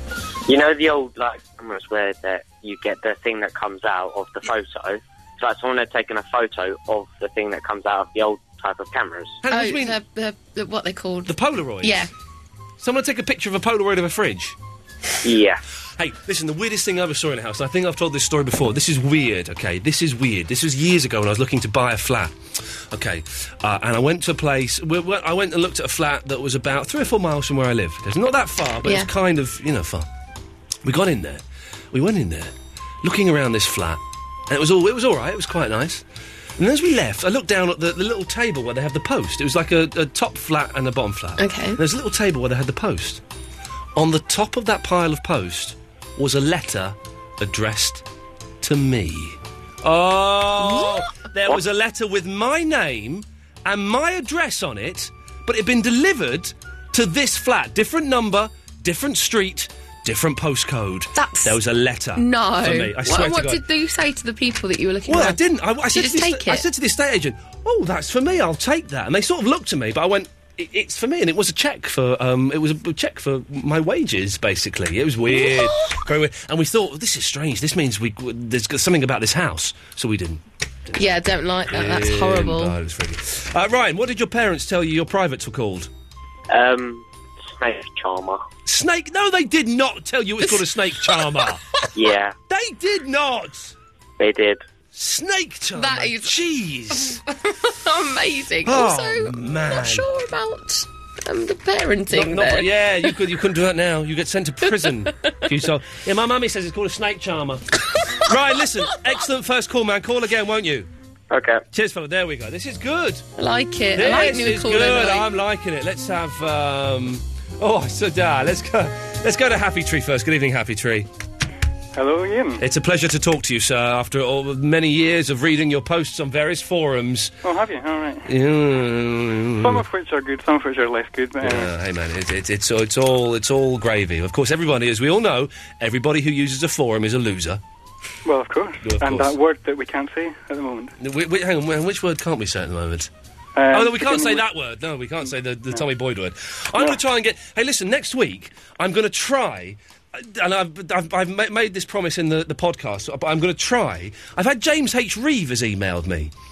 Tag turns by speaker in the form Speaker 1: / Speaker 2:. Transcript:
Speaker 1: You know the old like cameras where that you get the thing that comes out of the photo. So like someone had taken a photo of the thing that comes out of the old type of cameras.
Speaker 2: oh, the, the, the, what they called?
Speaker 3: The Polaroid.
Speaker 2: Yeah.
Speaker 3: Someone take a picture of a Polaroid of a fridge.
Speaker 1: Yeah.
Speaker 3: Hey, listen, the weirdest thing I ever saw in a house, and I think I've told this story before. This is weird, okay? This is weird. This was years ago when I was looking to buy a flat, okay? Uh, and I went to a place, we- we- I went and looked at a flat that was about three or four miles from where I lived. It's not that far, but
Speaker 4: Yeah.
Speaker 3: it's kind of, you know, far. We got in there, we went in there, looking around this flat, and it was all, it was all right, it was quite nice. And as we left, I looked down at the, the little table where they have the post. It was like a, a top flat and a bottom flat.
Speaker 2: Okay.
Speaker 3: There's a little table where they had the post. On the top of that pile of post was a letter addressed to me. Oh, there was a letter with my name and my address on it, but it had been delivered to this flat. Different number, different street, different postcode.
Speaker 2: That's-
Speaker 3: There was a letter.
Speaker 2: No.
Speaker 3: For me. I
Speaker 2: What-
Speaker 3: swear to
Speaker 2: what
Speaker 3: God.
Speaker 2: did you say to the people that you were looking
Speaker 3: Well,
Speaker 2: at?
Speaker 3: I didn't. I, I
Speaker 2: Did
Speaker 3: said
Speaker 2: you
Speaker 3: to
Speaker 2: just
Speaker 3: the,
Speaker 2: take
Speaker 3: I
Speaker 2: it?
Speaker 3: said to the estate agent, "Oh, that's for me. I'll take that." And they sort of looked at me, but I went, "I- "It's for me." And it was a check for um, it was a check for my wages, basically. It was weird, very weird. And we thought, "This is strange. This means we w- there's got something about this house." So we didn't.
Speaker 2: yeah, don't like that. Oh, That's
Speaker 3: Didn't,
Speaker 2: horrible.
Speaker 3: but it was freaky. Uh, Ryan, what did your parents tell you your privates were called?
Speaker 1: Um, snake charmer.
Speaker 3: Snake? No, they did not tell you it was called a snake charmer.
Speaker 1: Yeah,
Speaker 3: they did not.
Speaker 1: they did.
Speaker 3: Snake charmer.
Speaker 2: That is
Speaker 3: jeez,
Speaker 2: amazing.
Speaker 3: Oh,
Speaker 2: also,
Speaker 3: man.
Speaker 2: not sure about um, the parenting.
Speaker 3: Not- not-
Speaker 2: there.
Speaker 3: yeah, you could you couldn't do that now. You get sent to prison. if you so yeah, my mummy says it's called a snake charmer. right, listen, excellent first call, man. Call again, won't you?
Speaker 1: Okay.
Speaker 3: Cheers, fella. There we go. This is good.
Speaker 2: I like it.
Speaker 3: This
Speaker 2: I like new
Speaker 3: is
Speaker 2: callers.
Speaker 3: good.
Speaker 2: I-
Speaker 3: I'm liking it. Let's have. Um, oh, so da. Let's go. Let's go to Happy Tree first. Good evening, Happy Tree.
Speaker 5: Hello, Ian.
Speaker 3: It's a pleasure to talk to you, sir. After all, many years of reading your posts on various forums.
Speaker 5: Oh, have you? All right. Some
Speaker 3: Yeah.
Speaker 5: of which are good, some of which are less good. But anyway.
Speaker 3: Yeah, hey man, it's it's it's, it's all it's all gravy. Of course, everybody, as we all know, everybody who uses a forum is a loser.
Speaker 5: Well, of course.
Speaker 3: Yeah, of
Speaker 5: and
Speaker 3: course.
Speaker 5: that word that we can't say at the moment.
Speaker 3: Wh- wh- hang on, wh- which word can't we say at the moment?
Speaker 5: Um,
Speaker 3: oh no, we can't say
Speaker 5: beginning
Speaker 3: that word. No, we can't say the, the Tommy Boyd word. I'm going to try and get. Hey, listen, next week I'm going to try. And I've, I've, I've ma- made this promise in the, the podcast, but I'm going to try. I've had James H. Reeve has emailed me.